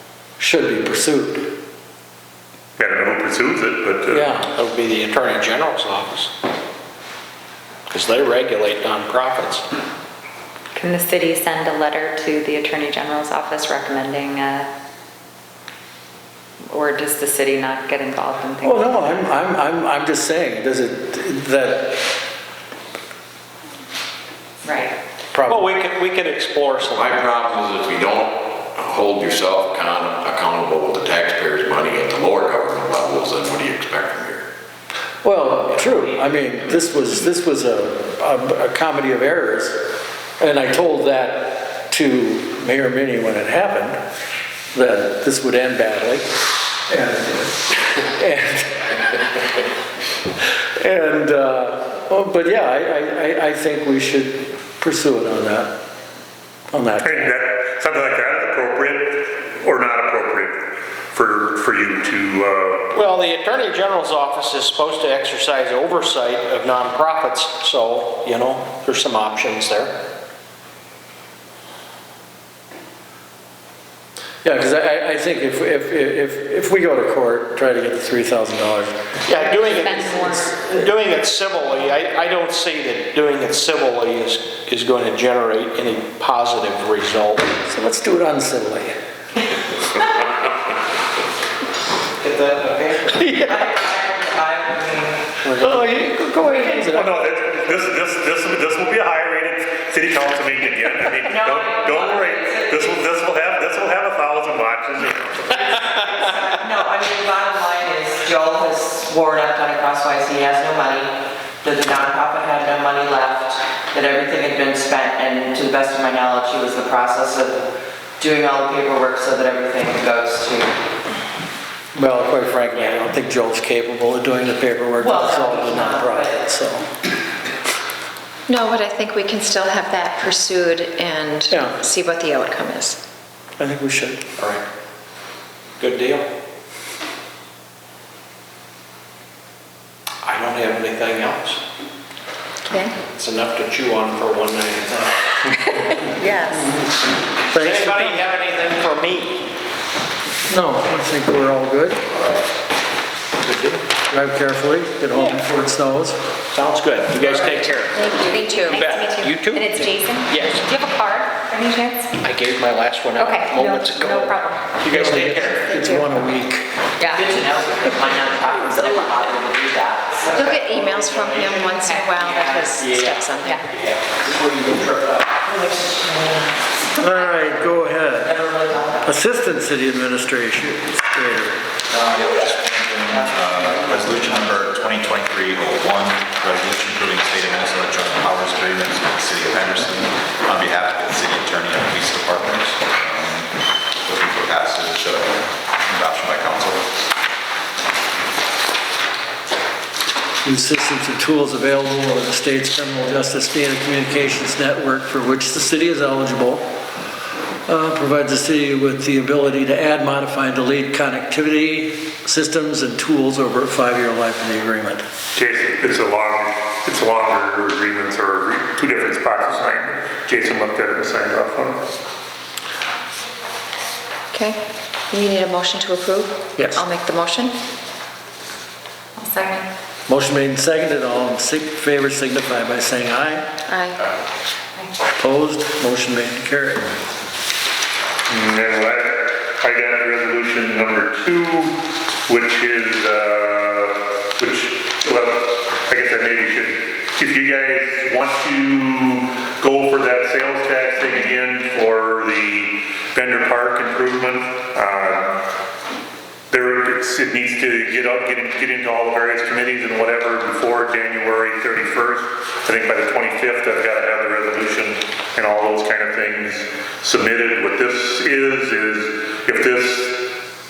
should be pursued. I don't know who pursues it, but, uh, That would be the Attorney General's office. Because they regulate nonprofits. Can the city send a letter to the Attorney General's office recommending, uh, or does the city not get involved in Well, things? no, I'm, I'm, I'm, I'm just saying, does it, that Right. Well, probably, we can, we can explore some. My problem is if you don't hold yourself account- accountable with the taxpayers' money at the lower government levels, then what do you expect from here? well, true, I mean, this was, this was a, a- a comedy of errors, and I told that to Mayor Minnie when it happened, that this would end badly, and, and And, uh, oh, but yeah, I- I, I, I think we should pursue it on that, on I that. think that, something like that is appropriate or not appropriate for, for you to, uh, Well, the Attorney General's office is supposed to exercise oversight of nonprofits, so, you know, there's some options there. Yeah, because I, I- I think if, if, if, if we go to court, try to get the three thousand dollars. Yeah, doing Spend more. it, doing it civilly, I, I don't see that doing it civilly is, is going to generate any positive result. So let's do it uncivilly. Get that in the paper. I- Oh, you, go- go ahead. oh, no, that- this, this, this, this will be a high-rated city council meeting again. I mean, don't, don't worry, this will, this will have, this will have a thousand watches. I- No, I mean, the bottom line is Joel has sworn up on crosswise he has no money, that the nonprofit had no money left, that everything had been spent, and to the best of my knowledge, he was in the process of doing all the paperwork so that everything goes to. Well, quite frankly, I don't think Joel's capable of doing the paperwork to Well, solve the no, he's not, but- nonprofit, so. No, but I think we can still have that pursued and Yeah. see what the outcome is. I think we should. All right. Good deal. I don't have anything else. Okay? It's enough to chew on for one night at a time. Yes. Thanks. for- Anybody have anything for me? No, I think we're all good. Drive carefully, get home before it snows. Sounds good. You guys take care. Thank you. Me too. Nice Nice to meet to you. You too. And it's Jason? Yes. Do you have a card, by any chance? I gave my last one out Okay. moments ago. No no problem. You guys take care. It's one a week. Good Yeah. to know, because my nonprofit's never bothered to do that. so. You'll get emails from him once in a while that has steps on there. Yeah. All right, go ahead. Never really thought about it. Assistant City Administration. Uh, yeah, just one thing, uh, Resolution number 2023-01, resolution approving state of Minnesota joint powers agreement with the city of Henderson on behalf of the city attorney and police department. Um, Looking for passage, uh, adoption by council. The assistance and tools available under the state's criminal justice data communications network for which the city is eligible. Uh, Provides the city with the ability to add, modify, and delete connectivity systems and tools over a five-year life of the agreement. Jason, it's a long, it's a longer agreements or two different spots assigned. Jason looked at it and signed off on it. Okay? You need a motion to approve? Yes. I'll make the motion. I'll second. Motion made and seconded, all in sig- favor signify by saying aye. Aye. Opposed, motion made and carried. And then I, I got resolution number two, which is, uh, which, well, I guess I maybe should, if you guys want to go for that sales tax thing again for the Bender Park improvement, uh, there, it's- it needs to get up, get in- get into all the various committees and whatever before January 31st. I think by the 25th, I've got to have the resolution and all those kind of things submitted. What this is, is if this,